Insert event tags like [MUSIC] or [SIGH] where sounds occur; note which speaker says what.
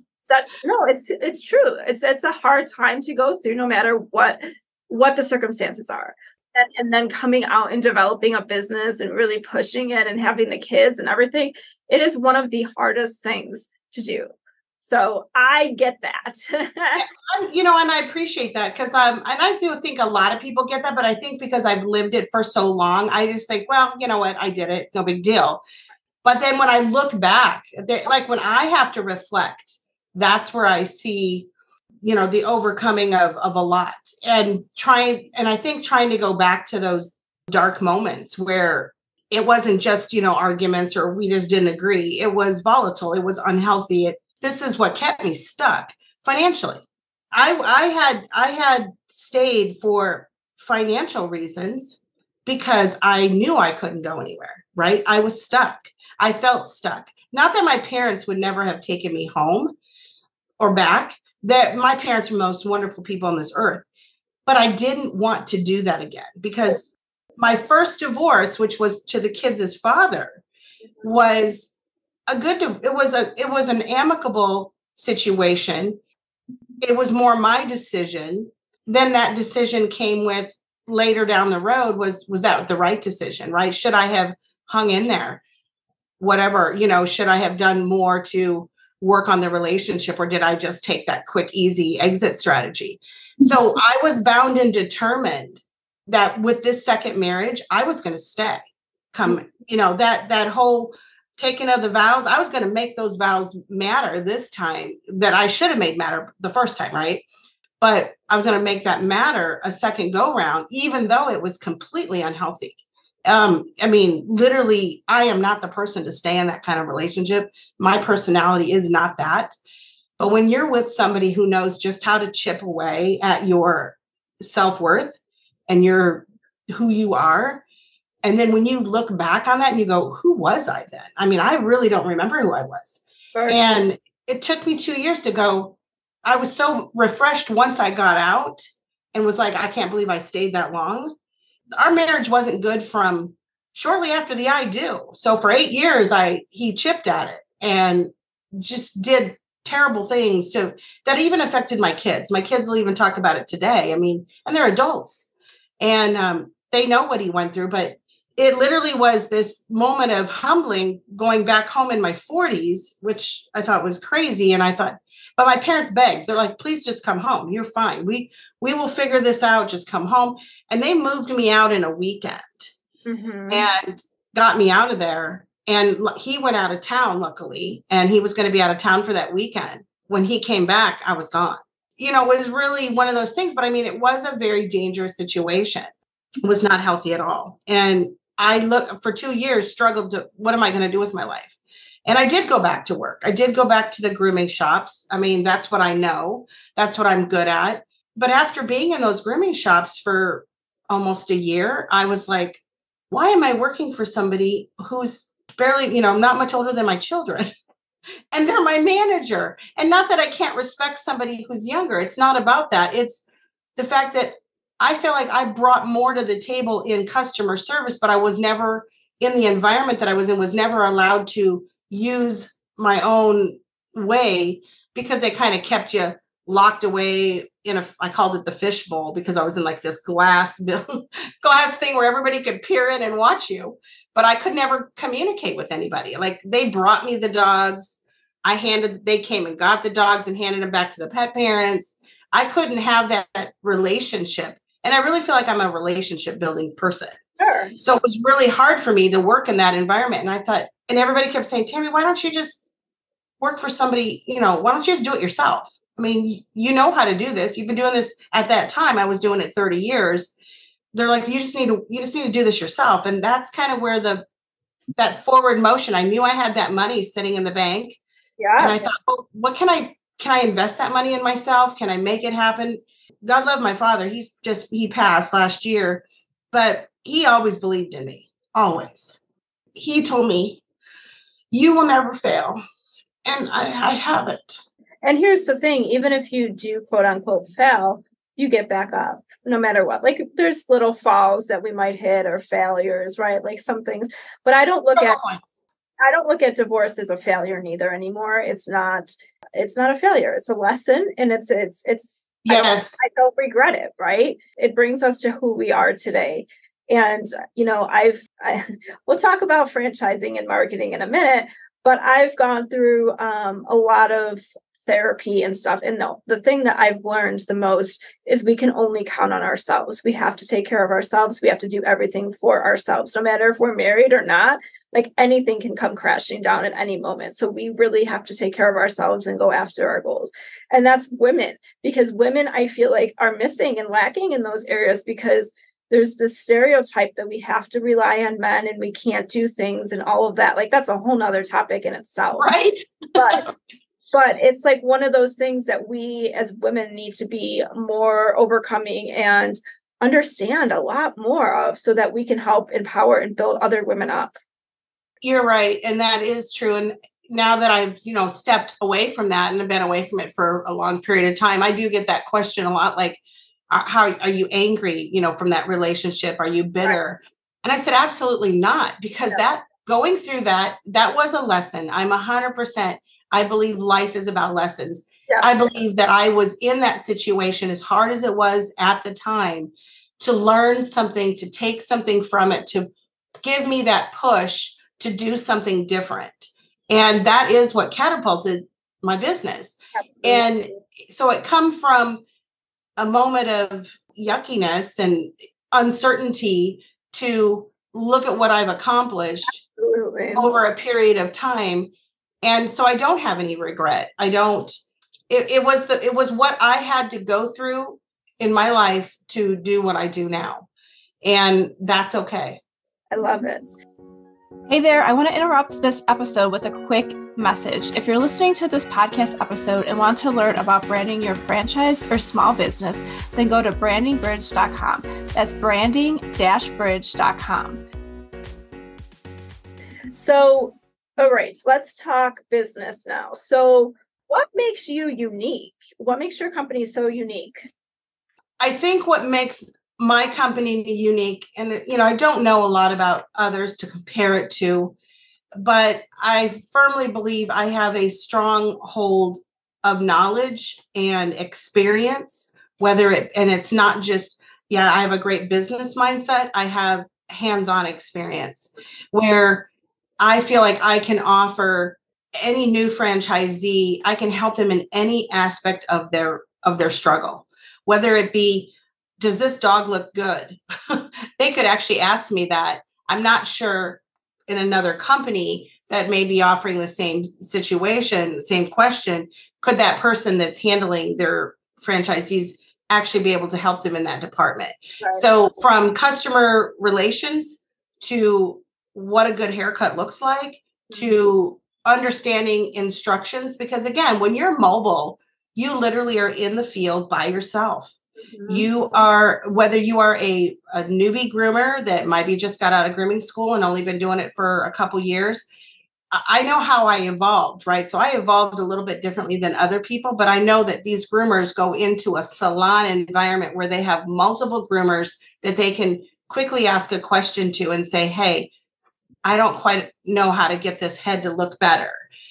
Speaker 1: such no it's it's true. It's it's a hard time to go through no matter what what the circumstances are and, and then coming out and developing a business and really pushing it and having the kids and everything it is one of the hardest things to do so I get that.
Speaker 2: yeah, [LAUGHS] you know, and I appreciate that because um, and I do think a lot of people get that, but I think because I've lived it for so long, I just think, well, you know what, I did it, no big deal. But then when I look back, they, like when I have to reflect, that's where I see you know the overcoming of of a lot and trying and i think trying to go back to those dark moments where it wasn't just you know arguments or we just didn't agree. It was volatile. It was unhealthy. It, this is what kept me stuck financially. I i had i had stayed for financial reasons because i knew i couldn't go anywhere right? I was stuck. I felt stuck. Not that my parents would never have taken me home or back that my parents were most wonderful people on this earth. But I didn't want to do that again because my first divorce, which was to the kids' father, was a good it was a it was an amicable situation. It was more my decision. Then that decision came with later down the road was was that the right decision, right? Should I have hung in there? Whatever, you know, should I have done more to work on the relationship or did I just take that quick, easy exit strategy? So mm-hmm. I was bound and determined that with this second marriage, I was going to stay. Come, mm-hmm. you know, that that whole taking of the vows, I was going to make those vows matter this time that I should have made matter the first time, right? But I was going to make that matter a second go round, even though it was completely unhealthy um i mean literally i am not the person to stay in that kind of relationship my personality is not that But when you're with somebody who knows just how to chip away at your self worth and your who you are, and then when you look back on that and you go, who was I then? I mean, I really don't remember who I was. And it took me two years to go. I was so refreshed once I got out and was like, I can't believe I stayed that long. Our marriage wasn't good from shortly after the I do. So for eight years, I he chipped at it and just did terrible things to that even affected my kids. My kids will even talk about it today. I mean, and they're adults and um, they know what he went through, but it literally was this moment of humbling going back home in my 40s, which I thought was crazy. And I thought, but my parents begged. They're like, please just come home. You're fine. We we will figure this out. Just come home. And they moved me out in a weekend mm-hmm. and got me out of there. And he went out of town, luckily, and he was going to be out of town for that weekend. When he came back, I was gone. You know, it was really one of those things. But I mean, it was a very dangerous situation. It was not healthy at all. And I look for two years, struggled to what am I going to do with my life? And I did go back to work. I did go back to the grooming shops. I mean, that's what I know. That's what I'm good at. But after being in those grooming shops for almost a year, I was like, why am I working for somebody who's barely, you know, not much older than my children? [LAUGHS] and they're my manager. And not that I can't respect somebody who's younger. It's not about that. It's the fact that I feel like I brought more to the table in customer service, but I was never in the environment that I was in, was never allowed to use my own way because they kind of kept you locked away in a I called it the fishbowl because I was in like this glass [LAUGHS] glass thing where everybody could peer in and watch you but I could never communicate with anybody like they brought me the dogs I handed they came and got the dogs and handed them back to the pet parents I couldn't have that, that relationship and I really feel like I'm a relationship building person. Sure. So it was really hard for me to work in that environment. And I thought, and everybody kept saying, Tammy, why don't you just work for somebody? You know, why don't you just do it yourself? I mean, you know how to do this. You've been doing this at that time. I was doing it 30 years. They're like, you just need to, you just need to do this yourself. And that's kind of where the, that forward motion, I knew I had that money sitting in the bank. Yeah. And I thought, well, what can I, can I invest that money in myself? Can I make it happen? God love my father. He's just he passed last year, but he always believed in me. Always. He told me, "You will never fail," and I, I haven't.
Speaker 1: And here's the thing: even if you do quote unquote fail, you get back up no matter what. Like there's little falls that we might hit or failures, right? Like some things, but I don't look at. Points. I don't look at divorce as a failure neither anymore. It's not it's not a failure. It's a lesson and it's it's it's
Speaker 2: yes.
Speaker 1: I, I don't regret it, right? It brings us to who we are today. And you know, I've I, [LAUGHS] we'll talk about franchising and marketing in a minute, but I've gone through um, a lot of therapy and stuff. And no, the thing that I've learned the most is we can only count on ourselves. We have to take care of ourselves. We have to do everything for ourselves, no matter if we're married or not. Like anything can come crashing down at any moment. So we really have to take care of ourselves and go after our goals. And that's women, because women, I feel like, are missing and lacking in those areas because there's this stereotype that we have to rely on men and we can't do things and all of that. Like that's a whole nother topic in itself.
Speaker 2: Right.
Speaker 1: but [LAUGHS] but it's like one of those things that we as women need to be more overcoming and understand a lot more of so that we can help empower and build other women up
Speaker 2: you're right and that is true and now that i've you know stepped away from that and have been away from it for a long period of time i do get that question a lot like uh, how are you angry you know from that relationship are you bitter right. and i said absolutely not because yeah. that going through that that was a lesson i'm 100% I believe life is about lessons. I believe that I was in that situation as hard as it was at the time to learn something, to take something from it, to give me that push to do something different. And that is what catapulted my business. Absolutely. And so it come from a moment of yuckiness and uncertainty to look at what I've accomplished Absolutely. over a period of time. And so i don't have any regret. I don't it, it was the it was what i had to go through in my life to do what i do now. And that's okay.
Speaker 1: I love it Hey there, I want to interrupt this episode with a quick message. If you're listening to this podcast episode and want to learn about branding your franchise or small business, then go to brandingbridge.com. That's branding bridge.com. So, all right, let's talk business now. So, what makes you unique? What makes your company so unique?
Speaker 2: I think what makes my company unique and you know i don't know a lot about others to compare it to but i firmly believe i have a strong hold of knowledge and experience whether it and it's not just yeah i have a great business mindset i have hands-on experience where i feel like i can offer any new franchisee i can help them in any aspect of their of their struggle whether it be does this dog look good? [LAUGHS] they could actually ask me that. I'm not sure in another company that may be offering the same situation, same question, could that person that's handling their franchisees actually be able to help them in that department? Right. So, from customer relations to what a good haircut looks like to mm-hmm. understanding instructions, because again, when you're mobile, you literally are in the field by yourself. Mm-hmm. You are, whether you are a, a newbie groomer that maybe just got out of grooming school and only been doing it for a couple years, I know how I evolved, right? So I evolved a little bit differently than other people, but I know that these groomers go into a salon environment where they have multiple groomers that they can quickly ask a question to and say, hey, I don't quite know how to get this head to look better.